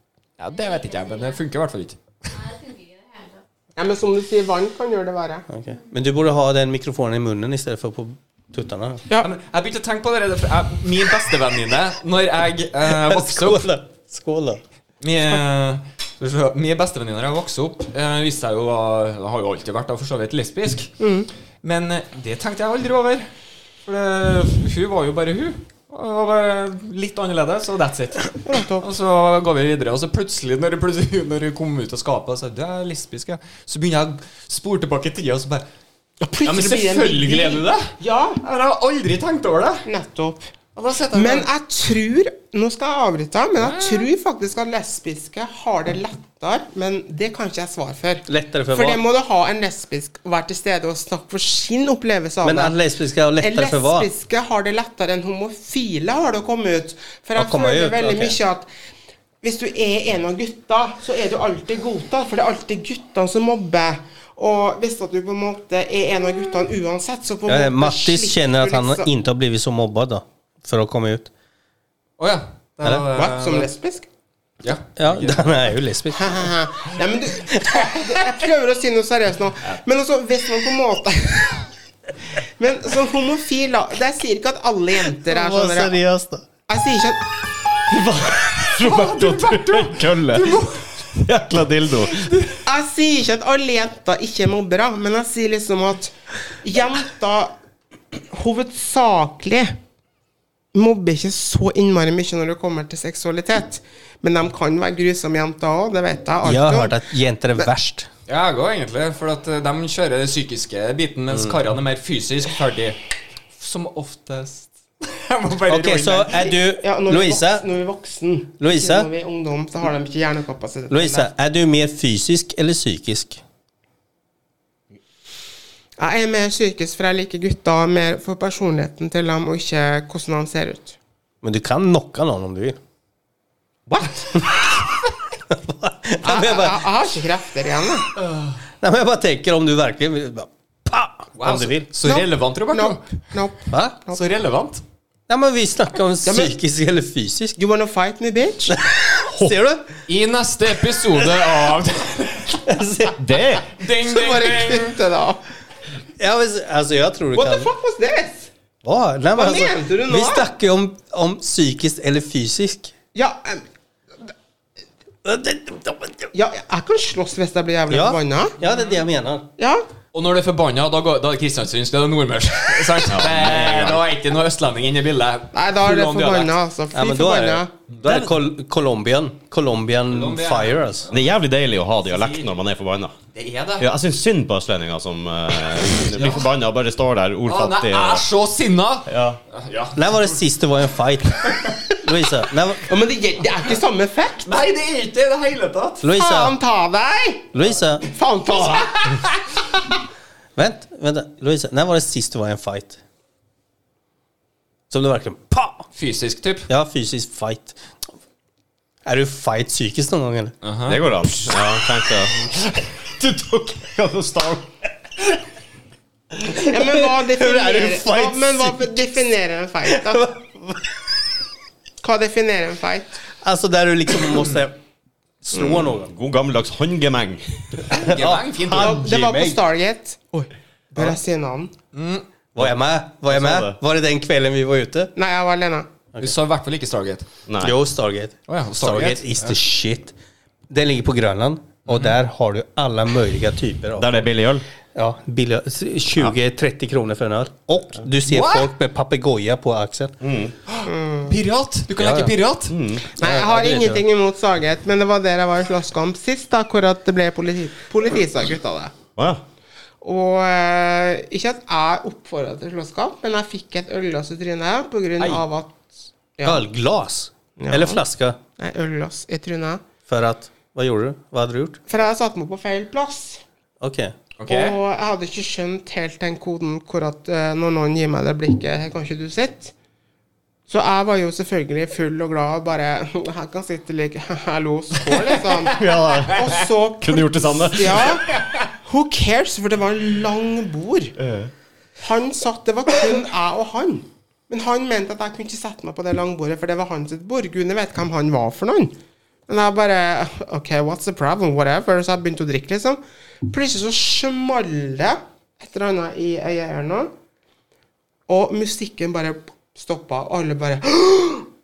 Ja, Det vet ikke jeg, men det funker i hvert fall ikke. Nei, det funker ikke i det hele tatt. Ja, men som du sier, vann kan gjøre det verre. Ok. Men du burde ha den mikrofonen i munnen i stedet for på tuttene. Ja, men Jeg begynte å tenke på det der, for jeg, Min bestevenninne når jeg eh, vokste opp Skål, da. Skål, da. Min, skal vi se, min bestevenninne da jeg vokste opp, eh, viste jeg jo var- har jo alltid vært da, for så vidt lesbisk. Men eh, det tenkte jeg aldri over. For det, hun var jo bare hun. Og var eh, litt annerledes, og that's it. Og så går vi videre, og så plutselig, når, plutselig, når hun kom ut av skapet og sa du er lesbisk, ja, så begynner jeg å spore tilbake i tida, og så bare Ja, men Plutselig blir det en selvfølgelig er du big deal. det! Ja, Jeg har aldri tenkt over det. nettopp. Og da sitter jeg Men der. jeg tror Nå skal jeg avbryte, deg, men jeg tror faktisk at lesbiske har det lettere. Men det kan ikke jeg svare for. Lettere for For det hva? må du ha en lesbisk og være til stede og snakke for sin opplevelse av Men er det. lesbiske og lettere for hva? Lesbiske har det lettere enn homofile har det å komme ut. Å For jeg komme føler ut, veldig ok. mye at hvis du er en av gutta, så er du alltid godtatt, for det er alltid guttene som mobber. Og hvis at du på en måte er en av guttene uansett, så på en Ja, måte Mattis slipper kjenner du at han liksom- ikke har blitt så mobbet da, for å komme ut. Å ja. Det Eller? var- eh, Hva? Som lesbisk? Ja. Ja, han er jo lesbisk. Nei, men du Jeg prøver å si noe seriøst nå. Men altså, hvis man på en måte Men som homofil, da det- Jeg sier ikke at alle jenter er sånn. dere- seriøs, da. Jeg sier ikke at Roberto trykker en kølle. Jækla dildo. Jeg sier ikke at alle jenter ikke er mobbere, men jeg sier liksom at jenter hovedsakelig mobber ikke så innmari mye når det kommer til seksualitet. Men de kan være grusomme jenter òg, det vet jeg. alt Jeg har om. hørt at jenter er verst. Ja, jeg går egentlig, for at eh, de kjører den psykiske biten, mens karene er mer fysisk ferdig. Som oftest. Jeg må bare Ok, roe så meg. er Ja, du når Louise, Vi er voksen, når vi er voksen, Louise? Når vi er ungdom, så har de ikke hjernekapasitet. til Louise, er du mer fysisk eller psykisk? det. Jeg er mer psykisk, for jeg liker gutter mer for personligheten til dem, og ikke hvordan han ser ut. Men du kan knocke noen om du vil. What? Nei, men Jeg, jeg jeg, bare, jeg har ikke krefter igjen, jeg. nei, men jeg bare tenker om du virkelig vil bare, pa, Wow, Om du så, vil. så relevant, Roberto. Nope. nope. Hva? Så relevant. Nei, men vi snakker om men- psykisk eller fysisk. You wanna fight me, bitch? Ser du? I neste episode av Det Ding, Så ding, bare ding. kutte det av. Ja, men, altså, jeg tror du What the kan fuck was this? Hva? Nei, men, Hva altså, mente du nå? Vi snakker jo om, om psykisk eller fysisk. Ja, em, ja, jeg kan slåss hvis jeg blir jævlig Ja. forbanna. ja, det er det jeg mener. Ja. Og når du er forbanna, da, går- da er det Kristiansundsk, det er Nordmørs. Sant? Det- Da er ikke noe østlending inne i bildet. Nei, da er det Full on forbanna, dialekt. altså. Ja, Fy men da er det, forbanna. da er det Col Colombian. Colombian Colombian. fire, altså. Det er jævlig deilig å ha dialekt når man er forbanna. Det er det. Ja, jeg syns synd på østlendinger som eh, blir forbanna og bare står Ah, der nei, ordfattig. jeg er og- så sinna! Ja. Ja. När var det sist det var en fight? Louisa, när var... Ja, men det, det er ikke samme effekt. Nei, det er ikke det i det hele tatt. Faen Louisa, ta deg! Louisa, Faen ta deg! vänt, vänta, Louisa, när var det sist det var en fight? Som du verkligen, pa! Fysisk, typ. Ja, fysisk fight. Är du fight psykiskt någon gång eller? Det går an. Ja, tenkte jeg. Du tok av stav. Ja, men hva er det definerer, hva, fight men hva sick? definerer en fight, da? Hva definerer en fight? Alltså där du liksom måste slå någon. God gammeldags håndgemeng. Gevang, fint ord. Det var på G-meg. Stargate. Oi, bør jeg si navn? Var jag med? Var jag Jag sa med? det. Var det den kvällen vi var ute? Nei, jeg var alene. Du sa i hvert fall ikke Stargate. Nei. Jo, Stargate. Oh ja, Stargate. Stargate is the shit. Den ligger på Grönland och Mhm. där har du alla möjliga typer av... Der det er billig øl? Ja, billiga- 20-30 kronor för en öl. Och Mm. du ser What? folk med papegoja på axeln. Pirat! Du kan Ja, leke ja. pirat! Nei, jeg Ja, har det vet ingenting imot Saget, men det var der jeg var i slåsskamp sist, da, hvor at det ble politi, politisak ut av det. Å ja. Og eh, ikke at jeg oppfordra til slåsskamp, men jeg fikk et ølglass i trynet på grunn Ai. av at ja, Ölglas? Ja. Eller flaska? Nei, ølglass i trynet. För att, vad gjorde du? Vad hade du gjort? For jeg satte meg på feil plass. Okej. Ok. Og jeg hadde ikke skjønt helt den koden hvor at eh, når noen gir meg det blikket Her kan ikke du sitte. Så jeg var jo selvfølgelig full og glad og bare Jeg kan sitte like Hallo, skål, liksom. ja. Og så Kunne gjort det samme. Ja. Who cares? For det var en lang bord. Han satt Det var kun jeg og han. Men han mente at jeg kunne ikke sette meg på det langbordet, for det var hans sitt bord. Gudene vet hvem han var for noen. Men jeg bare OK, what's the problem? Whatever. Så jeg begynte å drikke, liksom. Plutselig så smalt det et eller annet i øyet her nå. Og musikken bare stoppa, og alle bare